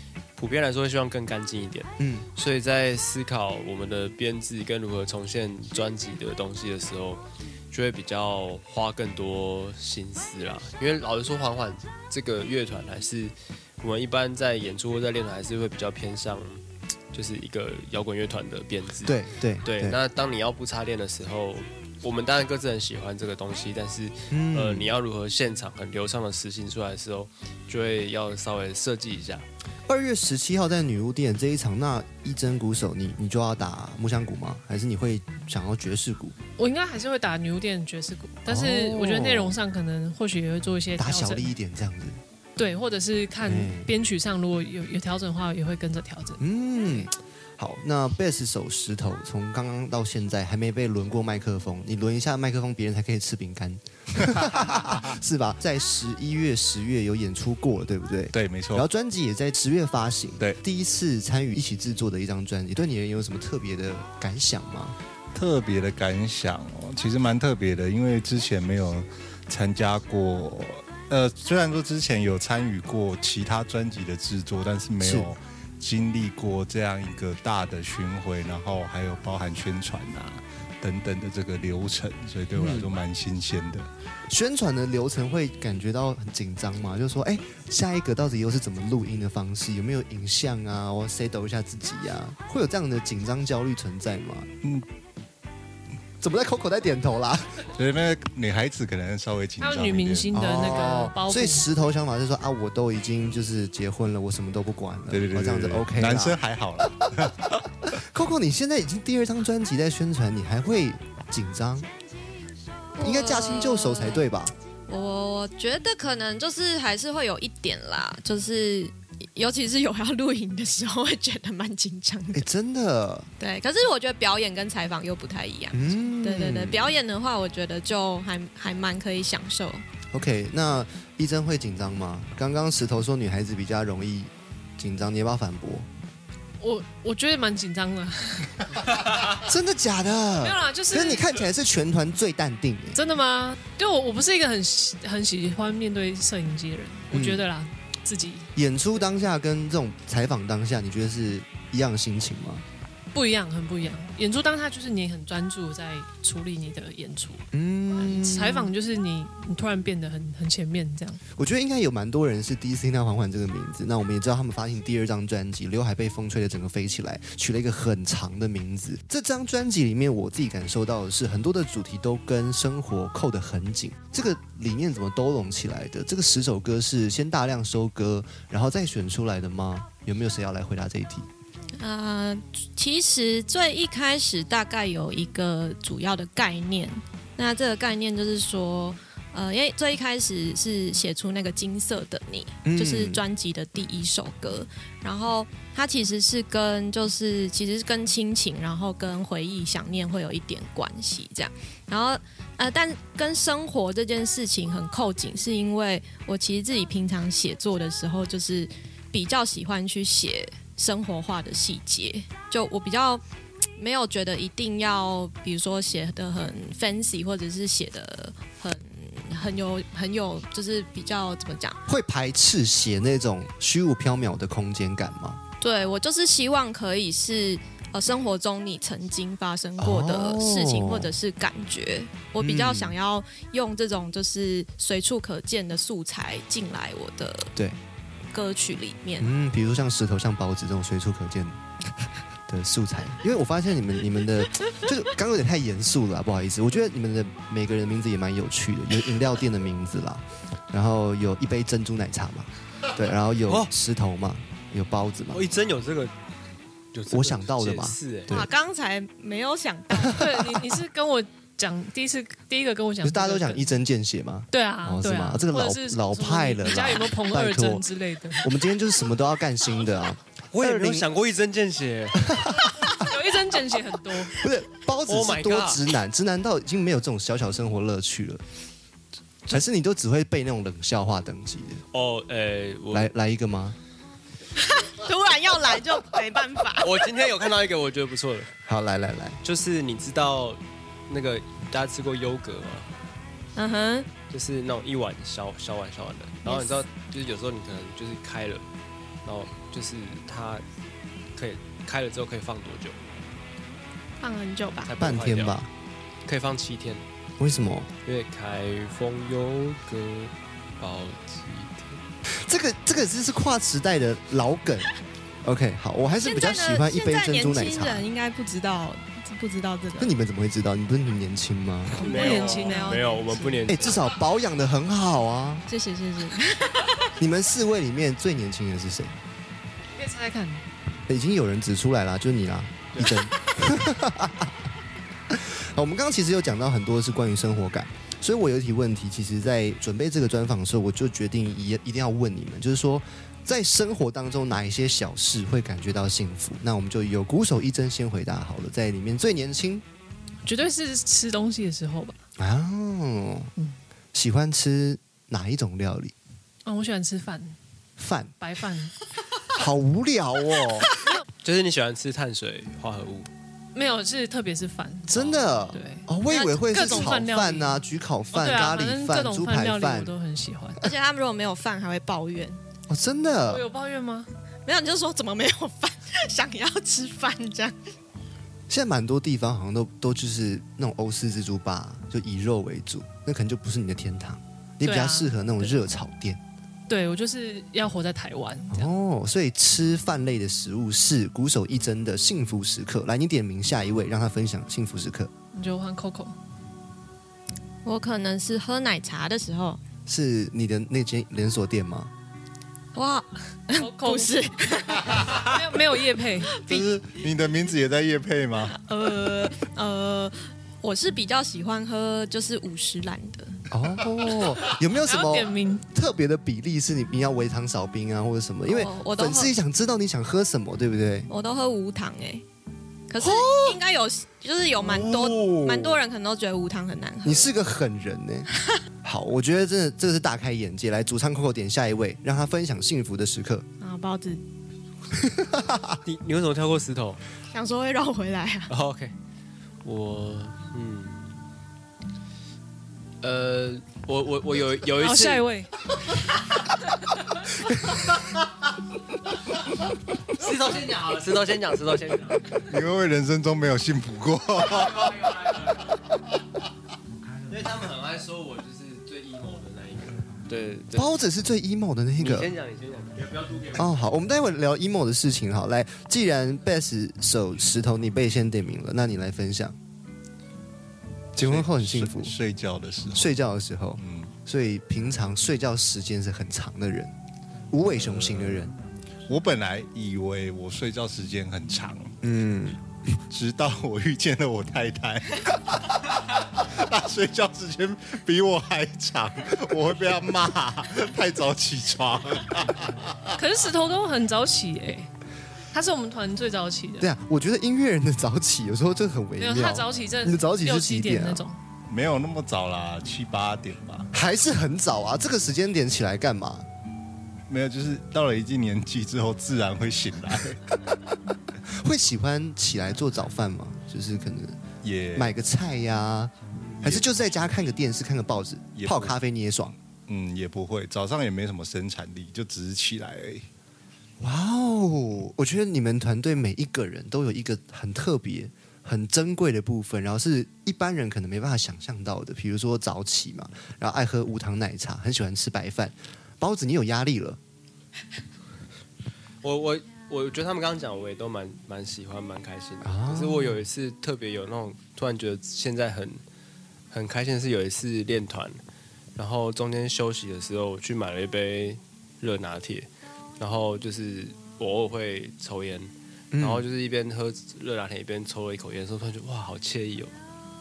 普遍来说希望更干净一点，嗯，所以在思考我们的编制跟如何重现专辑的东西的时候，就会比较花更多心思啦。因为老实说，缓缓这个乐团还是我们一般在演出或在练团还是会比较偏向。就是一个摇滚乐团的编制，对对对，那当你要不插电的时候，我们当然各自很喜欢这个东西，但是、嗯呃，你要如何现场很流畅的实行出来的时候，就会要稍微设计一下。二月十七号在女巫店这一场，那一真鼓手你你就要打木箱鼓吗？还是你会想要爵士鼓？我应该还是会打牛店爵士鼓，但是哦我觉得内容上可能或许也会做一些调打小力哎整，一点这样子？对，或者是看嗯编曲上如果有有调整的话，也会跟着调整。嗯，好。那贝斯手石头从刚刚到现在还没被轮过麦克风，你轮一下麦克风，别人才可以吃饼干，是吧？在十一月、十月有演出过了，对不对？ 对，没然后错。专辑也在十月发行，对第一次参与一起制作的一张专辑，对你而言有什么特别的感想吗？特别的感想哦，其实蛮特别的，因为之前没有参加过。呃，虽然说之前有参与过其他专辑的制作，但是没是有经历过这样一个大的巡回，然后还有包含宣传啊等等的这个流程，所以对我来说蛮新鲜的。宣传的流程会感觉到很紧张嘛？就说，哎，下一个到底又是怎么录音的方式？有没有影像啊？我 set 一下自己呀、啊？会有这样的紧张焦虑存在吗？嗯，怎么在口口在点头啦？所以那个女孩子可能稍微紧还张一啊有点。女明星的那个哦包所以袱，石头想法是说啊，我都已经就是结婚了，我什么都不管了，对对对我对这样子对 OK 啦男生还好啦。 Coco，你现在已经第二张专辑在宣传，你还会紧张？应该驾轻就熟才对吧？我觉得可能就是还是会有一点啦，就是尤其是有要录影的时候，会觉得蛮紧张哎，的。真的， 对，可是我觉得表演跟采访又不太一样。嗯，对对对，表演的话，我觉得就还还蛮可以享受。 OK，那一真会紧张吗？刚刚石头说女孩子比较容易紧张，你要不要反驳？我我觉得蛮紧张的，真的假没有的？啦，就是嗯可是你看起来是全团最淡定耶真的吗？对我我不是一个很喜很喜欢面对摄影机的人，嗯我觉得啦，自己演出当下跟这种采访当下，你觉得是一样的心情吗？不一样，很不一样。演出当下就是你很专注在处理你的演出，嗯，采访就是你你突然变得很很前面这样。我觉得应该有蛮多人是第一次听到缓缓这个名字。那我们也知道他们发行第二张专辑《刘海被风吹得整个飞起来》，取了一个很长的名字。这张专辑里面，我自己感受到的是很多的主题都跟生活扣得很紧。这个理念怎么兜拢起来的？这个十首歌是先大量收歌，然后再选出来的吗？有没有谁要来回答这一题？呃，其实最一开始大概有一个主要的概念，那这个概念就是说，呃，因为最一开始是写出那个金色的你，嗯就是专辑的第一首歌，然后它其实是跟就是其实是跟亲情，然后跟回忆、想念会有一点关系这样，然后呃，但跟生活这件事情很扣紧，是因为我其实自己平常写作的时候，就是比较喜欢去写生活化的细节，就我比较没有觉得一定要，比如说写的很 fancy，或者是写的很很有很有，就是比较怎么讲？嗯会排斥写那种虚无缥缈的空间感吗？对我就是希望可以是呃生活中你曾经发生过的事情哦或者是感觉，我比较嗯想要用这种就是随处可见的素材进来我的对歌曲里面。嗯，比如说像石头、像报纸这种随处可见的素材。因为我发现你们你们的就是刚刚有点太严肃了啊、不好意思。我觉得你们的每个人的名字也蛮有趣的，有饮料店的名字啦，然后有一杯珍珠奶茶嘛，对，然后有哦石头嘛，有包子嘛我。一真有这个，有这个我想到的嘛解释哎嗯对哇，刚才没有想到，对你你是跟我讲第一次第一个跟我讲不是这个梗，大家都讲一针见血吗？对啊哦是对吗啊啊，这个老或者是什么老派了啦你家有没有彭拜二托珍之类的？我们今天就是什么都要干新的啊，我也没有20想过一针 见血，有一针见血很多，不是包子 Oh 是 my 多 God 直男，直男到已经没有这种小小生活乐趣了，还是你都只会背那种冷笑话等级的？哦，呃，我来来一个吗？突然要来就没办法。 我今天有看到一个我觉得不错的，好，来来来，就是你知道那个大家吃过优格吗？ 嗯哼，就是那种一碗小小碗小碗的，然后你知道，就是有时候你可能就是开了，然后就是它可以开了之后可以放多久？放很久吧。才不会半坏天掉？吧？可以放七天，为什么？因为开封优格包鸡天。这个这个真是跨时代的老梗。OK，好，我还是比较喜欢一杯珍珠奶茶。应该不知道，不知道这那。你们怎么会知道？你不是很年轻吗？很不没有啊年轻没有没有，我们不年啊哎、至少保养的很好啊。谢谢谢谢。你们四位里面最年轻的是谁？可以猜猜看。已经有人指出来啦，就是你 啦，一真。好，我们刚刚其实有讲到很多是关于生活感，所以我有一题问题，其实在准备这个专访的时候，我就决定一一定要问你们，就是说在生活当中哪一些小事会感觉到幸福？那我们就有鼓手一真先回答好了，在里面最年轻绝对是吃东西的时候吧。啊，嗯喜欢吃哪一种料理？啊，我喜欢吃饭，饭，白饭。 好无聊哦，就是你喜欢吃碳水化合物，没有，是特别是饭。真的。对哦，我以为会是各炒种饭料饭理啊、焗烤哦饭、对咖啊，反喱正各饭、种猪饭排料理我饭，都很喜欢。而且他们如果没有饭，还会抱怨。哦，真我的。有抱怨吗？没有，你就说怎么没有饭， 想要吃饭这样。现在蛮多地方好像都都就是那种欧式自助吧，就以肉为主，那可能就不是你的天堂，你比对较啊适合那种对热炒店。对我就是要活在台湾这样。哦，所以吃饭类的食物是鼓手一真的幸福时刻。来，你点名下一位，让他分享幸福时刻你就换 Coco，我可能是喝奶茶的时候，是你的那间连锁店吗？哇，不 不是，啊没有没有叶配，就是你的名字也在夜配吗？ 呃呃，我是比较喜欢喝就是五十兰的。哦，有没有 什然后么点名特别的比例是你你要微糖少冰啊，或者什么？因为哦我都粉丝喝也想知道你想喝什么，对不 对？我都喝无糖哎、可是应该有，就是有蛮多哦蛮、多人可能都觉得无糖很难喝。你是个狠人呢、好，我觉得真的这是大开眼界。来，主唱 Coco 点下一位，让他分享幸福的时刻。啊，包子，你你为什么跳过石头、想说会绕回来啊。 o o k 我嗯，呃，我我我有有一好，次下一位，石头先讲好了，石头先讲，石头先讲。你会不会人生中没有幸福过？ 因为他们很爱说我就是最 emo 的那一个。对，对包子是最 emo 的那你个先讲，你先讲，不要不要哦。好，我们待会聊 emo 的事情。好，来，既然 Bass 手石头你被先点名了，那你来分享。 结婚后很幸福睡，睡觉的时候，睡觉的时候，嗯，所以平常睡觉时间是很长的人，无尾熊型的人。我本来以为我睡觉时间很长，嗯，直到我遇见了我太太， 她睡觉时间比我还长，我会被她骂，太早起床。可是石头都很早起哎、他是我们团最早起的对，啊，我觉得音乐人的早起 有时候就很微没有他妙，早起真的你的早起是六几七点点啊那种，没有那么早啦，七八点吧。还是很早啊。这个时间点起来干嘛？没有，就是到了一定年纪之后，自然会醒来。会喜欢起来做早饭吗？就是可能也买个菜呀、还是就在家看个电视、看个报纸也、不泡咖啡你也爽。嗯，也不会，早上也没什么生产力，就只是起来而已。哇哦！我觉得你们团队每一个人都有一个很特别、很珍贵的部分，然后是一般人可能没办法想象到的，比如说早起嘛，然后爱喝无糖奶茶，很喜欢吃白饭。包子，你有压力了，我我我觉得他们刚刚讲，我也都蛮蛮喜欢，蛮开心的。啊可是我有一次特别有那种突然觉得现在很很开心，的是有一次练团，然后中间休息的时候，我去买了一杯热拿铁，然后就是我偶尔会抽烟，然嗯后就是一边喝热拿铁一边抽了一口烟的时候，突然觉得哇，好惬意哦。